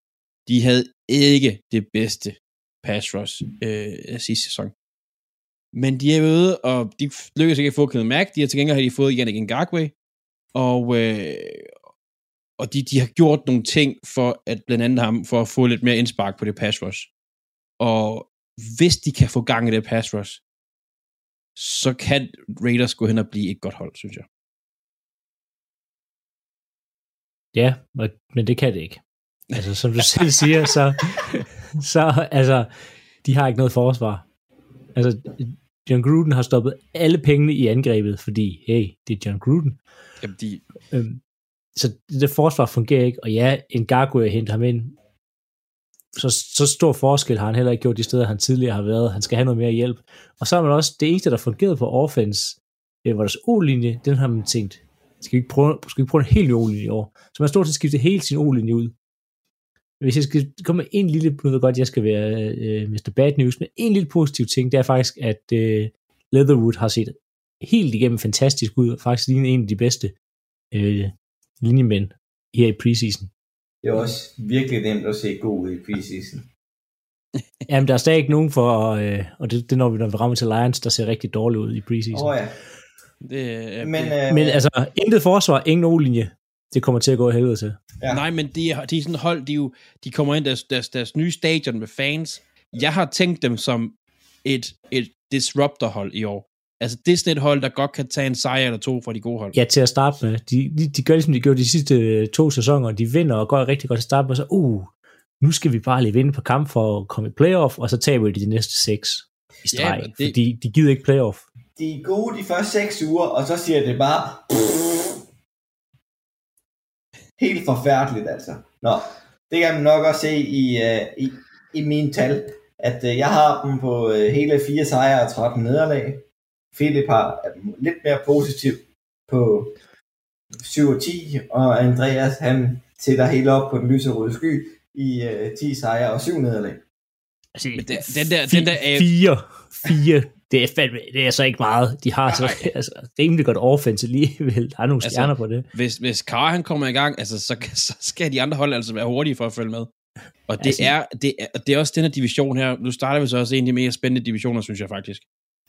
De havde ikke det bedste pass rush øh, sidste sæson. Men de er ude, og de lykkedes ikke at få Kenneth Mack. De har til gengæld har de fået Yannick Ngakwe. Og, øh, og de, de har gjort nogle ting for at blandt andet ham, for at få lidt mere indspark på det pass rush. Og hvis de kan få gang i det pass rush, så kan Raiders gå hen og blive et godt hold, synes jeg. Ja, men det kan det ikke. Altså, som du selv siger, så, så altså, de har ikke noget forsvar. Altså, John Gruden har stoppet alle pengene i angrebet, fordi, hey, det er John Gruden. Jamen, de... Øhm, så det, forsvar fungerer ikke, og ja, en Gargoyle henter ham ind. Så, så stor forskel har han heller ikke gjort de steder, han tidligere har været. Han skal have noget mere hjælp. Og så har man også, det eneste, der fungerede på offense, det var deres O-linje, den har man tænkt, skal vi ikke prøve, skal vi ikke prøve en helt ny O-linje i år? Så man har stort set skiftet hele sin O-linje ud. Hvis jeg skal komme med en lille, nu ved jeg godt, jeg skal være øh, Mr. Bad News, men en lille positiv ting, det er faktisk, at øh, Leatherwood har set helt igennem fantastisk ud, og faktisk ligner en af de bedste øh, linjemænd her i preseason. Det er også virkelig nemt at se god ud i preseason. Jamen, der er stadig ikke nogen for, øh, og det, det når vi når vi rammer til Lions, der ser rigtig dårligt ud i preseason. Åh oh, ja. Det, er, Men, øh, Men altså, intet forsvar, ingen O-linje, det kommer til at gå i helvede til. Ja. Ja. Nej, men de, de er sådan hold, de, er jo, de kommer ind deres, deres, deres nye stadion med fans. Jeg har tænkt dem som et, et disruptor-hold i år. Altså, det er sådan et hold, der godt kan tage en sejr eller to fra de gode hold. Ja, til at starte med. De, de, de gør ligesom de gjorde de sidste øh, to sæsoner. De vinder og går rigtig godt til at starte med, så uh, nu skal vi bare lige vinde på kamp for at komme i playoff, og så taber de de næste seks i streg, men det... fordi de gider ikke playoff. De er gode de første 6 uger, og så siger det bare... Helt forfærdeligt, altså. Nå, det kan man nok også se i, uh, i, i mine tal, at uh, jeg har dem på uh, hele 4 sejre og 13 nederlag. Philip har er lidt mere positiv på 7 og 10, og Andreas han sætter helt op på den lyserøde sky i uh, 10 sejre og 7 nederlag. Altså, den- den der- den der er- Fire, fire, det er, fandme, det er så ikke meget. De har så Nej. altså, rimelig godt offense alligevel. Der er nogle Altså, stjerner på det. Hvis, hvis Carr han kommer i gang, altså, så, så skal de andre hold altså være hurtige for at følge med. Og det, Altså- er, det, er, det er også den her division her. Nu starter vi så også en af de mere spændende divisioner, synes jeg faktisk.